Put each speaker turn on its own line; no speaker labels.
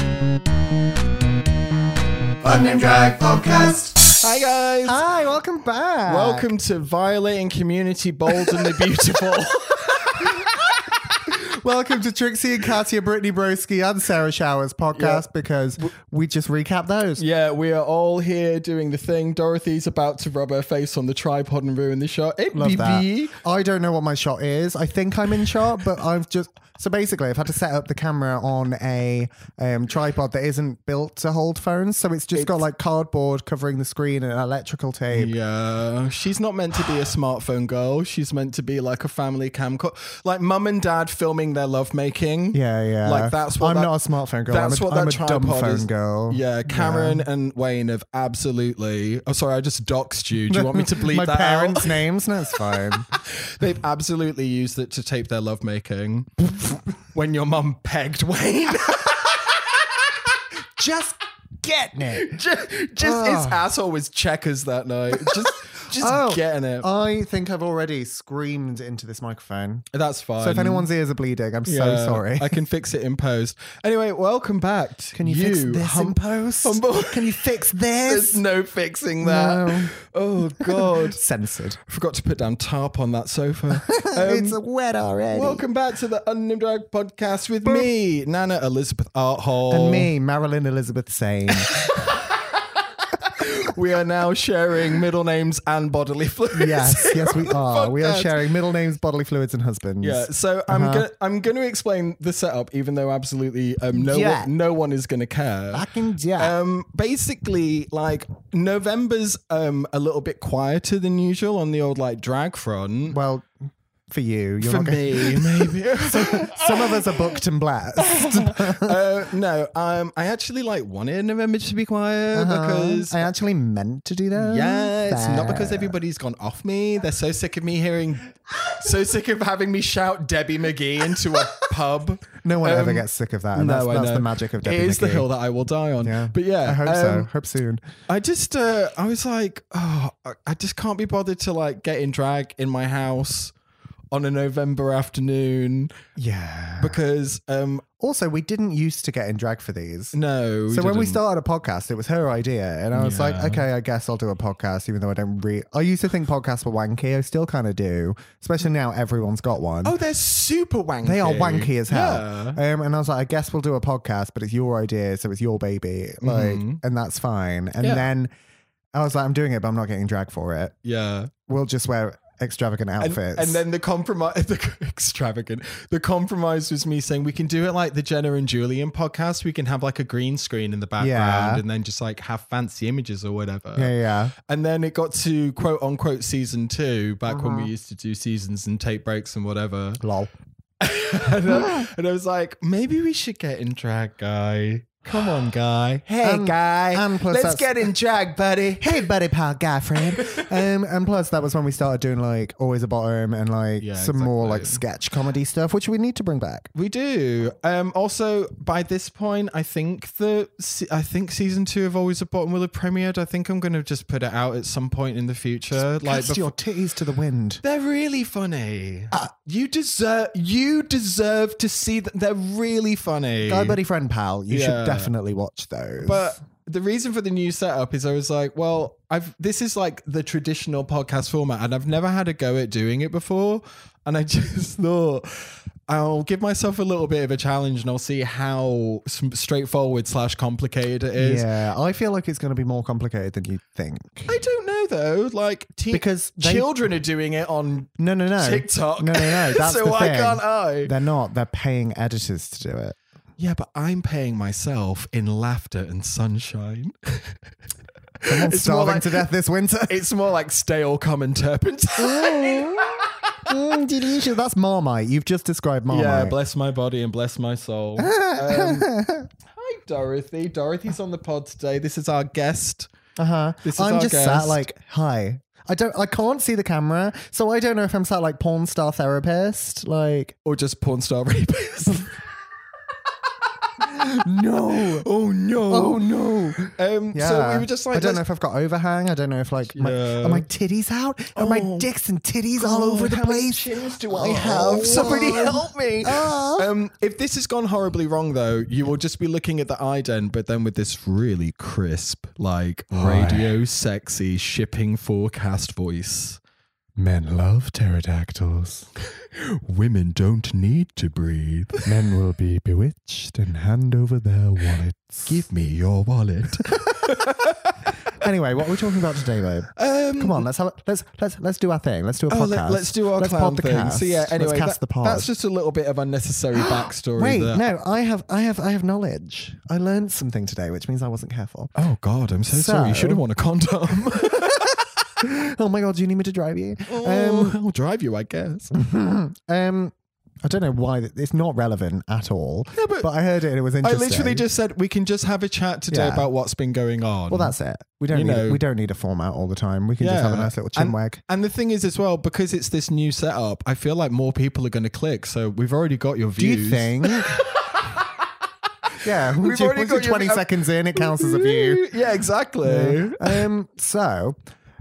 Unnamed Drag Podcast.
Hi guys.
Hi, welcome back!
Welcome to Violating Community Bold and the Beautiful.
Welcome to Trixie and Katia, Brittany Broski, and Sarah Showers podcast because we just recap those.
yeah, we are all here doing the thing. Dorothy's about to rub her face on the tripod and ruin the shot. Hey,
Love
BB.
that. I don't know what my shot is. I think I'm in shot, but I've just so basically I've had to set up the camera on a um, tripod that isn't built to hold phones, so it's just got like cardboard covering the screen and electrical tape.
Yeah, she's not meant to be a smartphone girl. She's meant to be like a family camcorder, like mum and dad filming their lovemaking.
Yeah, yeah.
Like that's what
I'm
that-
not a smartphone girl.
That's
I'm a,
what that
I'm a
tripod
dumb phone
is.
girl.
Yeah, Karen and Wayne have absolutely. Oh, sorry, I just doxed you. Do you want me to bleed
my
that out?
parents' names? No, it's fine.
They've absolutely used it to tape their lovemaking. when your mum pegged Wayne.
just getting it.
just just his asshole was checkers that night. Just just getting it.
Oh, I think I've already screamed into this microphone.
That's fine.
So if anyone's ears are bleeding, I'm so
Yeah,
sorry.
I can fix it in post. Anyway, welcome back. Can hum-
post?
humble-
Can you fix
There's
this?
no fixing that.
No.
Oh god.
Censored.
Forgot to put down tarp on that sofa.
it's wet already.
Um, Welcome back to the Unnamed Drag Podcast with me, Nana Elizabeth Arthole.
And me, Marilyn Elizabeth Sane.
We are now sharing middle names and bodily fluids.
yes,
here
yes,
on
we
the
are. We are
podcast.
sharing middle names, bodily fluids, and husbands.
Yeah, so I'm
Uh-huh.
gonna I'm gonna explain the setup, even though absolutely um, no
Yeah.
one, no one is gonna care.
Fucking yeah.
Um, basically, like November's um a little bit quieter than usual on the old like drag front.
well, for you, you're
For
not going
me, maybe.
Some of us are booked and blessed.
uh, no, um, I actually like wanted November to be quiet
Uh-huh.
because
I actually meant to do that.
Yeah, it's not because everybody's gone off me. They're so sick of me hearing, so sick of having me shout Debbie McGee into a pub.
No one ever
Um,
gets sick of that. And that's,
I
that's
know.
the magic of Debbie
It is the
McGee.
hill that I will die on. But yeah,
I hope so.
um,
Hope soon.
I just, uh, I was like, oh, I- I just can't be bothered to like get in drag in my house on a November afternoon
Yeah.
because, um,
Also, we didn't used to get in drag for these.
no.
so when we
didn't.
started a podcast, it was her idea, and I was
Yeah.
like, okay, I guess I'll do a podcast, even though I don't. Re- I used to think podcasts were wanky. I still kind of do, especially now everyone's got one.
oh, they're super wanky.
They are wanky as hell.
Yeah.
Um, and I was like, I guess we'll do a podcast, but it's your idea, so it's your baby, like, and that's fine. And
Mm-hmm. Yeah.
then I was like, I'm doing it, but I'm not getting drag for it.
Yeah.
We'll just wear extravagant
And,
outfits.
and then the compromise, the extravagant, the compromise was me saying we can do it like the Jenna and Julian podcast. We can have like a green screen in the background
Yeah.
and then just like have fancy images or whatever.
yeah, yeah.
And then it got to quote unquote season two, back when we used to do seasons and take breaks and whatever.
Lol.
and, I, and I was like, maybe we should get in drag, guy. Come on, guy. Hey,
And-
guy.
and plus
Let's
that's-
get in drag, buddy.
hey buddy pal guy friend um, and plus that was when we started doing like always a bottom and like
Yeah,
some more like
exactly.
sketch comedy stuff which we need to bring back
We do. Um, also, by this point, I think the se- I think season two of Always a Bottom will have premiered. I think I'm going to just put it out at some point in the future. like,
cast your
befo-
titties to the wind
they're really funny. Uh, you deserve you deserve to see that they're really funny.
guy buddy friend pal you
Yeah.
should definitely watch those
But the reason for the new setup is I was like, well, I've this is like the traditional podcast format, and I've never had a go at doing it before. And I just thought I'll give myself a little bit of a challenge, and I'll see how s- straightforward slash complicated it is.
yeah i feel like it's going to be more complicated than you think
I don't know though, like te-
Because they-
children are doing it on
no no no
TikTok.
no no no that's
so
the
why
thing.
can't I?
they're not they're paying editors to do it
yeah, but I'm paying myself in laughter and sunshine.
someone's
more
starving
like-
to death this winter
it's more like stale common turpentine.
Mm, delicious. that's marmite you've just described marmite
Yeah, bless Oh my body and bless my soul. Um, hi, Dorothy. Dorothy's on the pod today. This is our guest.
Uh huh.
This is
I'm
our
just
guest.
sat like, hi. I don't. I can't see the camera, so I don't know if I'm sat like porn star therapist. Like,
Or just porn star rapist.
no.
oh no.
Oh no!
Um,
Yeah.
So we were just like,
I don't
let's-
know if I've got overhang. I don't know if like my,
Yeah.
are my titties out? Are my
Oh.
dicks and titties all over the
how many
place?
chins do I have? Somebody help me.
Uh, Oh.
Um, if this has gone horribly wrong, though, you will just be looking at the iDen, but then with this really crisp, like radio sexy shipping forecast voice.
Men love pterodactyls.
Women don't need to breathe.
Men will be bewitched and hand over their wallets.
Give me your wallet.
anyway, what are we talking about today, babe?
Um,
Come on, let's have a, let's let's let's do our thing. Let's do a
Oh,
podcast.
let, us do our
let's
clown
pod the
thing.
Cast.
So yeah, anyway,
let's cast
that-
the pod.
that's just a little bit of unnecessary backstory.
Wait,
that-
no, I have I have I have knowledge. I learned something today, which means I wasn't careful.
Oh God, I'm so sorry. You
So-
should have worn a condom.
Oh my god, do you need me to drive you?
um, I'll drive you, I guess.
Um, um, I don't know why th- it's not relevant at all.
Yeah, but-
I heard it and it was
I
interesting.
literally just said we can just have a chat today
Yeah.
about what's been going on.
well, that's it. We don't
You
need
know.
we don't need a format all the time. We can just have a
Yeah.
nice little
And-
chinwag.
and the thing is as well because it's this new setup. I feel like more people are going to click. So we've already got your
Do
views.
you think? yeah, once you,
already
once you're
got your-
20 seconds in, it counts as a view.
yeah, exactly.
um, so